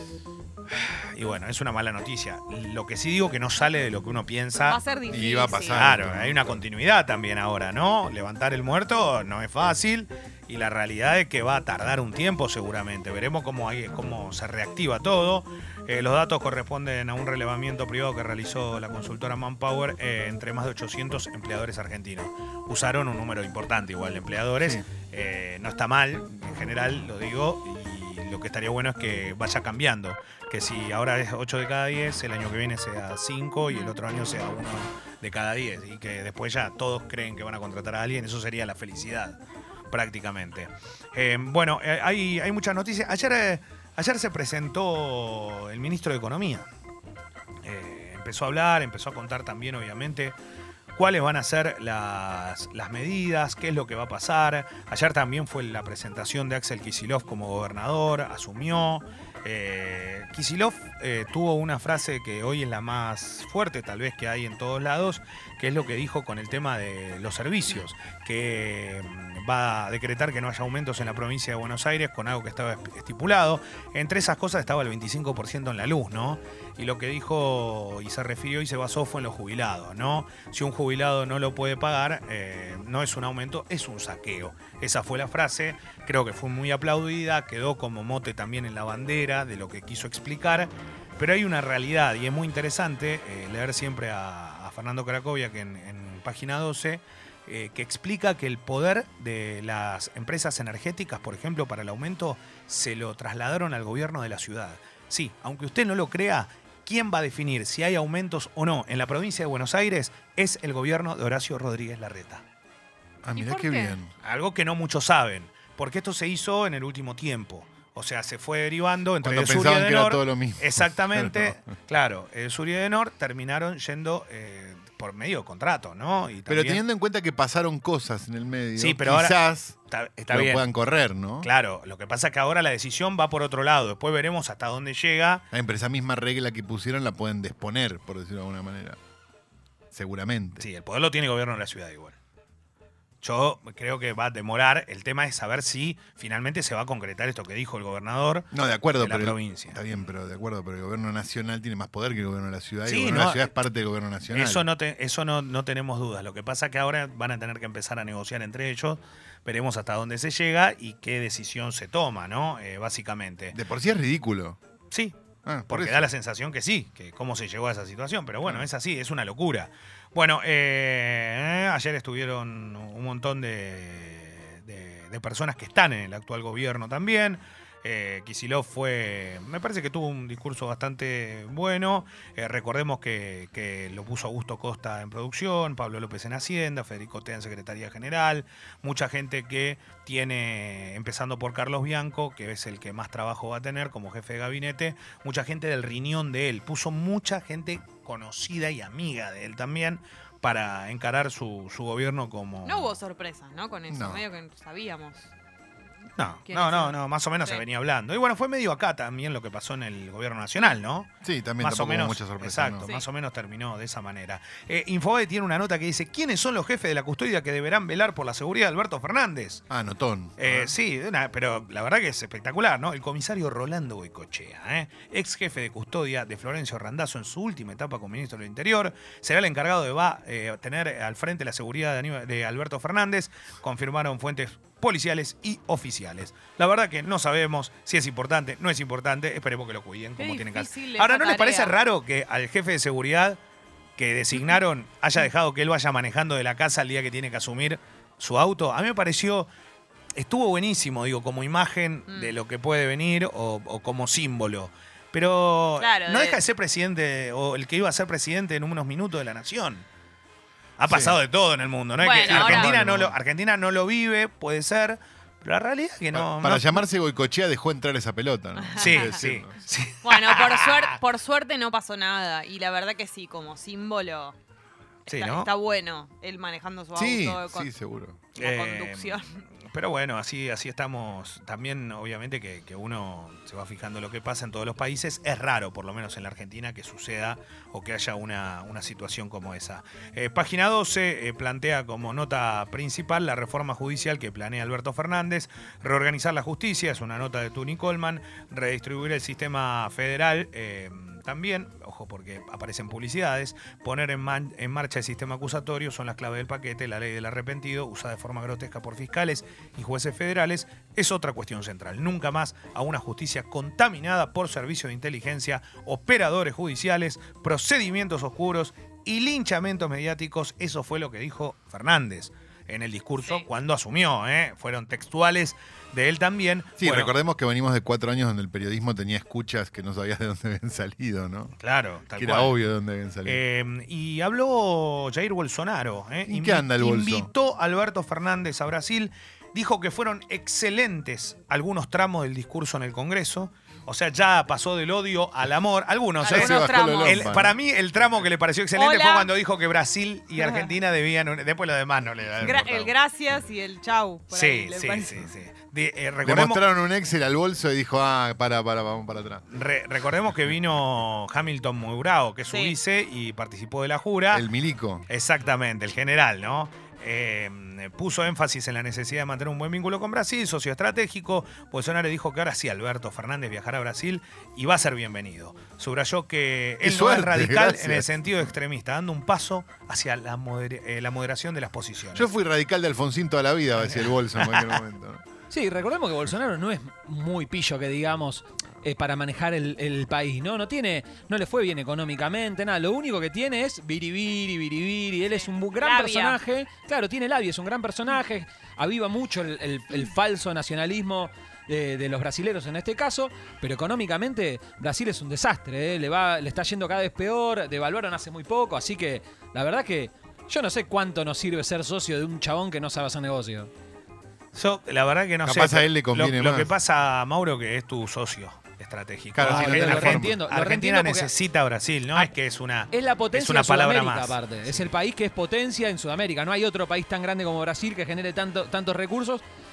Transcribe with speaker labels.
Speaker 1: Y bueno, es una mala noticia. Lo que sí digo que no sale de lo que uno
Speaker 2: Va
Speaker 1: piensa.
Speaker 2: a ser difícil.
Speaker 3: Y va a pasar.
Speaker 1: Claro, hay una continuidad también ahora, ¿no? Levantar el muerto no es fácil y la realidad es que va a tardar un tiempo seguramente. Veremos cómo, hay, cómo se reactiva todo. Eh, los datos corresponden a un relevamiento privado que realizó la consultora Manpower eh, entre más de 800 empleadores argentinos. Usaron un número importante igual de empleadores. Eh, no está mal, en general lo digo, y lo que estaría bueno es que vaya cambiando. Que si ahora es 8 de cada 10, el año que viene sea 5 y el otro año sea 1 de cada 10. Y que después ya todos creen que van a contratar a alguien, eso sería la felicidad prácticamente. Eh, bueno, eh, hay, hay muchas noticias. Ayer, eh, ayer se presentó el ministro de Economía. Eh, empezó a hablar, empezó a contar también, obviamente, cuáles van a ser las, las medidas, qué es lo que va a pasar. Ayer también fue la presentación de Axel Kisilov como gobernador, asumió. Eh, Kisilov eh, tuvo una frase que hoy es la más fuerte, tal vez que hay en todos lados, que es lo que dijo con el tema de los servicios, que mm, va a decretar que no haya aumentos en la provincia de Buenos Aires con algo que estaba esp- estipulado. Entre esas cosas estaba el 25% en la luz, ¿no? Y lo que dijo y se refirió y se basó fue en los jubilados, ¿no? Si un jubilado no lo puede pagar, eh, no es un aumento, es un saqueo. Esa fue la frase, creo que fue muy aplaudida, quedó como mote también en la bandera de lo que quiso explicar. Pero hay una realidad y es muy interesante eh, leer siempre a, a Fernando Caracovia, que en, en página 12, eh, que explica que el poder de las empresas energéticas, por ejemplo, para el aumento, se lo trasladaron al gobierno de la ciudad. Sí, aunque usted no lo crea, ¿quién va a definir si hay aumentos o no en la provincia de Buenos Aires? Es el gobierno de Horacio Rodríguez Larreta.
Speaker 3: Ah, mirá
Speaker 2: por
Speaker 3: qué
Speaker 2: qué?
Speaker 3: bien.
Speaker 1: Algo que no muchos saben, porque esto se hizo en el último tiempo. O sea, se fue derivando entre
Speaker 3: Cuando
Speaker 1: el sur y
Speaker 3: pensaban
Speaker 1: el
Speaker 3: que era
Speaker 1: norte.
Speaker 3: todo lo mismo.
Speaker 1: Exactamente, claro. El sur y el norte terminaron yendo eh, por medio de contrato, ¿no? Y
Speaker 3: Pero
Speaker 1: también-
Speaker 3: teniendo en cuenta que pasaron cosas en el medio,
Speaker 1: Sí, pero ahora-
Speaker 3: quizás
Speaker 1: está, está
Speaker 3: lo
Speaker 1: bien.
Speaker 3: puedan correr, ¿no?
Speaker 1: Claro, lo que pasa es que ahora la decisión va por otro lado. Después veremos hasta dónde llega.
Speaker 3: La empresa Ah, misma regla que pusieron la pueden disponer, por decirlo de alguna manera. Seguramente.
Speaker 1: Sí, el poder lo tiene el gobierno de la ciudad igual. Yo creo que va a demorar. El tema es saber si finalmente se va a concretar esto que dijo el gobernador.
Speaker 3: No, de acuerdo,
Speaker 1: De la
Speaker 3: pero
Speaker 1: provincia.
Speaker 3: Está bien, pero de acuerdo, pero el gobierno nacional tiene más poder que el gobierno de la ciudad.
Speaker 1: Sí,
Speaker 3: y el gobierno
Speaker 1: no, eh,
Speaker 3: de la ciudad es parte del gobierno nacional.
Speaker 1: Eso no, te- eso no, no tenemos dudas. Lo que pasa es que ahora van a tener que empezar a negociar entre ellos. Veremos hasta dónde se llega y qué decisión se toma, ¿no? Eh, básicamente.
Speaker 3: De por sí es ridículo.
Speaker 1: Sí,
Speaker 3: Ah, por
Speaker 1: Porque
Speaker 3: eso.
Speaker 1: da la sensación que sí, que cómo se llegó a esa situación. Pero bueno,
Speaker 3: Claro.
Speaker 1: es así, es una locura. Bueno, eh, ayer estuvieron un montón de, de- de personas que están en el actual gobierno también. Eh, Kicillof fue, me parece que tuvo un discurso bastante bueno. Eh, recordemos que, que lo puso Augusto Costa en producción, Pablo López en Hacienda, Federico Tea en Secretaría General, mucha gente que tiene, empezando por Carlos Bianco, que es el que más trabajo va a tener como jefe de gabinete, mucha gente del riñón de él, puso mucha gente conocida y amiga de él también para encarar su, su gobierno como...
Speaker 2: No hubo sorpresas, ¿no? Con eso,
Speaker 1: No.
Speaker 2: medio que sabíamos.
Speaker 1: No,
Speaker 2: ¿Quién
Speaker 1: no,
Speaker 2: es
Speaker 1: no,
Speaker 2: él?
Speaker 1: no, más o menos se venía hablando. Y bueno, fue medio acá también lo que pasó en el gobierno nacional, ¿no?
Speaker 3: Sí, también
Speaker 1: más
Speaker 3: tampoco
Speaker 1: o
Speaker 3: hubo
Speaker 1: menos,
Speaker 3: mucha sorpresa,
Speaker 1: Exacto,
Speaker 3: ¿no?
Speaker 1: más o menos terminó de esa manera. Eh, Infobae tiene una nota que dice, ¿quiénes son los jefes de la custodia que deberán velar por la seguridad de Alberto Fernández?
Speaker 3: Ah, notón.
Speaker 1: Eh, sí, una- pero la verdad que es espectacular, ¿no? El comisario Rolando Boicochea, ¿eh? ex jefe de custodia de Florencio Randazzo en su última etapa como ministro del Interior, será el encargado de va eh, tener al frente la seguridad de, Aníbal- de Alberto Fernández, confirmaron fuentes policiales y oficiales. La verdad que no sabemos si es importante, no es importante, esperemos que lo cuiden
Speaker 2: Qué
Speaker 1: como tienen que hacer.
Speaker 2: difícil
Speaker 1: Ahora,
Speaker 2: esa
Speaker 1: ¿no les parece
Speaker 2: tarea.
Speaker 1: raro que al jefe de seguridad que designaron haya dejado que él vaya manejando de la casa el día que tiene que asumir su auto? A mí me pareció estuvo buenísimo, digo, como imagen
Speaker 2: Mm.
Speaker 1: de lo que puede venir o, o como símbolo. Pero
Speaker 2: Claro,
Speaker 1: no
Speaker 2: de-
Speaker 1: deja de ser presidente o el que iba a ser presidente en unos minutos de la nación. Ha pasado de todo en el mundo, ¿no? Es
Speaker 2: Bueno,
Speaker 1: que
Speaker 2: ahora-
Speaker 1: Argentina, no lo, Argentina no lo vive, puede ser, pero la realidad es que no.
Speaker 3: Para
Speaker 1: no-
Speaker 3: llamarse Goicochea dejó entrar esa pelota, ¿no?
Speaker 1: Sí,
Speaker 3: Quiero decir,
Speaker 1: sí,
Speaker 3: ¿no?
Speaker 1: sí.
Speaker 2: Bueno, por, suer- por suerte no pasó nada. Y la verdad que sí, como símbolo.
Speaker 1: Sí,
Speaker 2: está,
Speaker 1: ¿no?
Speaker 2: está bueno él manejando su
Speaker 3: Sí,
Speaker 2: auto. con-
Speaker 3: sí, seguro.
Speaker 2: la
Speaker 1: Eh,
Speaker 2: conducción.
Speaker 1: Pero bueno, así, así estamos. También, obviamente, que, que uno se va fijando lo que pasa en todos los países. Es raro, por lo menos en la Argentina, que suceda o que haya una, una situación como esa. Eh, página 12 eh, plantea como nota principal la reforma judicial que planea Alberto Fernández, reorganizar la justicia, es una nota de Tuni Coleman, redistribuir el sistema federal. eh, también, ojo porque aparecen publicidades, poner en, man- en marcha el sistema acusatorio son las claves del paquete, la ley del arrepentido, usada de forma grotesca por fiscales y jueces federales, es otra cuestión central. Nunca más a una justicia contaminada por servicios de inteligencia, operadores judiciales, procedimientos oscuros y linchamientos mediáticos. Eso fue lo que dijo Fernández en el discurso cuando asumió. ¿eh? Fueron textuales de él también.
Speaker 3: Sí,
Speaker 1: Bueno,
Speaker 3: recordemos que venimos de cuatro años donde el periodismo tenía escuchas que no sabías de dónde habían salido, ¿no?
Speaker 1: Claro, tal
Speaker 3: Que era
Speaker 1: cual.
Speaker 3: obvio de dónde habían salido.
Speaker 1: Eh, y habló Jair Bolsonaro. ¿eh?
Speaker 3: ¿En
Speaker 1: Invi-
Speaker 3: qué anda el bolso?
Speaker 1: Invitó a Alberto Fernández a Brasil. Dijo que fueron excelentes algunos tramos del discurso en el Congreso. O sea, ya pasó del odio al amor. Algunos,
Speaker 3: Algunos
Speaker 1: ¿eh?
Speaker 3: Sí, bajó tramos. la
Speaker 1: El-
Speaker 3: lompa,
Speaker 1: para
Speaker 3: ¿no?
Speaker 1: mí, el tramo que le pareció excelente
Speaker 2: Hola.
Speaker 1: fue cuando dijo que Brasil y Argentina debían. un- Después lo demás no le da.
Speaker 2: Gra- el gracias y el chau. por ahí,
Speaker 1: Sí,
Speaker 2: le
Speaker 1: sí, sí,
Speaker 2: parece.
Speaker 1: sí, De- eh,
Speaker 3: Le
Speaker 1: recordemos,
Speaker 3: mostraron un Excel al bolso y dijo, ah, para, para, vamos para atrás.
Speaker 1: re- recordemos que vino Hamilton Mugrao, que es su
Speaker 2: Sí.
Speaker 1: vice, y participó de la jura.
Speaker 3: El milico.
Speaker 1: Exactamente, el general, ¿no? Eh, puso énfasis en la necesidad de mantener un buen vínculo con Brasil, socio estratégico. Bolsonaro dijo que ahora sí Alberto Fernández viajará a Brasil y va a ser bienvenido. Subrayó que
Speaker 3: Qué
Speaker 1: él
Speaker 3: suerte,
Speaker 1: no es radical
Speaker 3: gracias.
Speaker 1: en el sentido extremista, dando un paso hacia la, moder- eh, la moderación de las posiciones.
Speaker 3: Yo fui radical de Alfonsín toda la vida, decía el bolso en cualquier momento. ¿no?
Speaker 4: Sí, recordemos que Bolsonaro no es muy pillo que digamos eh, para manejar el, el país, ¿no? No tiene, no le fue bien económicamente, nada. Lo único que tiene es biribiri, biribiri. Él es un bu- gran
Speaker 2: Labia.
Speaker 4: personaje. Claro, tiene labia, es un gran personaje. Aviva mucho el, el- el falso nacionalismo. De, de los brasileros en este caso, pero económicamente Brasil es un desastre, ¿eh? le va, le está yendo cada vez peor, Eh, devaluaron hace muy poco, así que la verdad que yo no sé cuánto nos sirve ser socio de un chabón que no sabe hacer negocio.
Speaker 1: Yo, la verdad que no
Speaker 3: Capaz
Speaker 1: sé.
Speaker 3: a él le
Speaker 1: pero
Speaker 3: conviene
Speaker 1: lo, lo
Speaker 3: más.
Speaker 1: que pasa, Mauro, que es tu socio estratégico.
Speaker 3: Claro, sí,
Speaker 1: Argentina-
Speaker 3: lo
Speaker 1: Argentina,
Speaker 4: reentiendo, lo reentiendo porque- Ah,
Speaker 1: necesita a Brasil, ¿no? es que es una,
Speaker 4: Es la potencia
Speaker 1: es una
Speaker 4: de
Speaker 1: palabra
Speaker 4: Sudamérica,
Speaker 1: más.
Speaker 4: aparte. Es el país que es potencia en Sudamérica. No hay otro país tan grande como Brasil que genere tanto, tantos recursos.